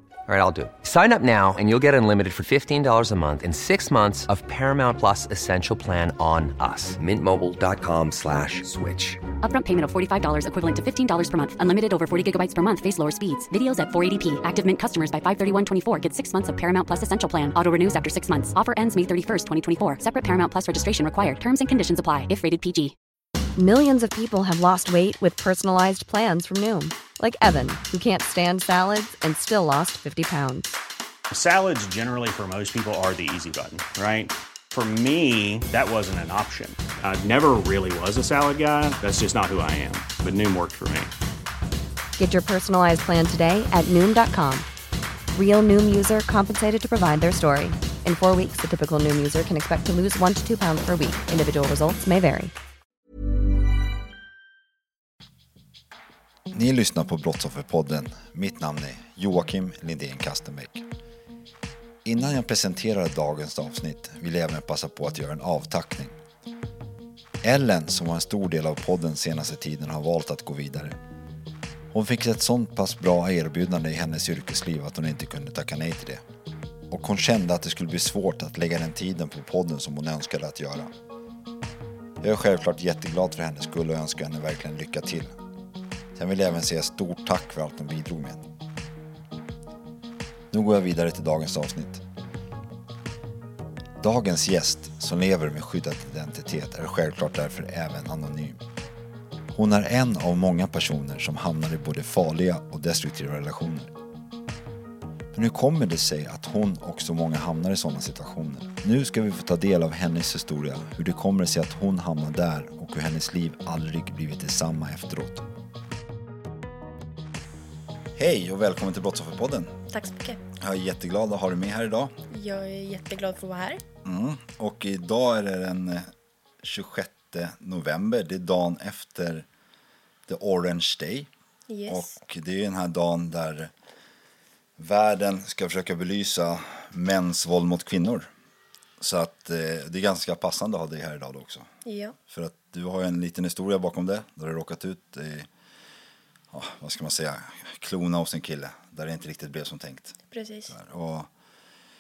All right, I'll do. Sign up now and you'll get unlimited for $15 a month in six months of Paramount Plus Essential Plan on us. Mintmobile.com slash switch. Upfront payment of $45 equivalent to $15 per month. Unlimited over 40 gigabytes per month. Face lower speeds. Videos at 480p. Active Mint customers by 531.24 get six months of Paramount Plus Essential Plan. Auto renews after six months. Offer ends May 31st, 2024. Separate Paramount Plus registration required. Terms and conditions apply if rated PG. Millions of people have lost weight with personalized plans from Noom. Like Evan, who can't stand salads and still lost 50 pounds. Salads, generally, for most people, are the easy button, right? For me, that wasn't an option. I never really was a salad guy. That's just not who I am. But Noom worked for me. Get your personalized plan today at Noom.com. Real Noom user compensated to provide their story. In four weeks, the typical Noom user can expect to lose one to two pounds per week. Individual results may vary. Ni lyssnar på Brottsofferpodden. Mitt namn är Joakim Lindén Kastenbäck. Innan jag presenterar dagens avsnitt vill jag även passa på att göra en avtackning. Ellen, som var en stor del av podden senaste tiden, har valt att gå vidare. Hon fick ett sånt pass bra erbjudande i hennes yrkesliv att hon inte kunde tacka nej till det. Och hon kände att det skulle bli svårt att lägga den tiden på podden som hon önskade att göra. Jag är självklart jätteglad för hennes skull och önskar henne verkligen lycka till. Sen vill jag även säga stort tack för allt hon bidrog med. Nu går jag vidare till dagens avsnitt. Dagens gäst, som lever med skyddad identitet, är självklart därför även anonym. Hon är en av många personer som hamnar i både farliga och destruktiva relationer. Men hur kommer det sig att hon och så många hamnar i sådana situationer? Nu ska vi få ta del av hennes historia, hur det kommer sig att hon hamnar där och hur hennes liv aldrig blivit detsamma efteråt. Hej och välkommen till Brottsofferpodden. Tack så mycket. Jag är jätteglad att ha dig med här idag. Jag är jätteglad för att vara här. Mm. Och idag är det den eh, 26 november. Det är dagen efter The Orange Day. Yes. Och det är den här dagen där världen ska försöka belysa mäns våld mot kvinnor. Så att eh, det är ganska passande att ha dig här idag också. Ja. För att du har en liten historia bakom det. Där du råkat ut i, vad ska man säga, klona hos en kille. Där det inte riktigt blev som tänkt. Precis. Och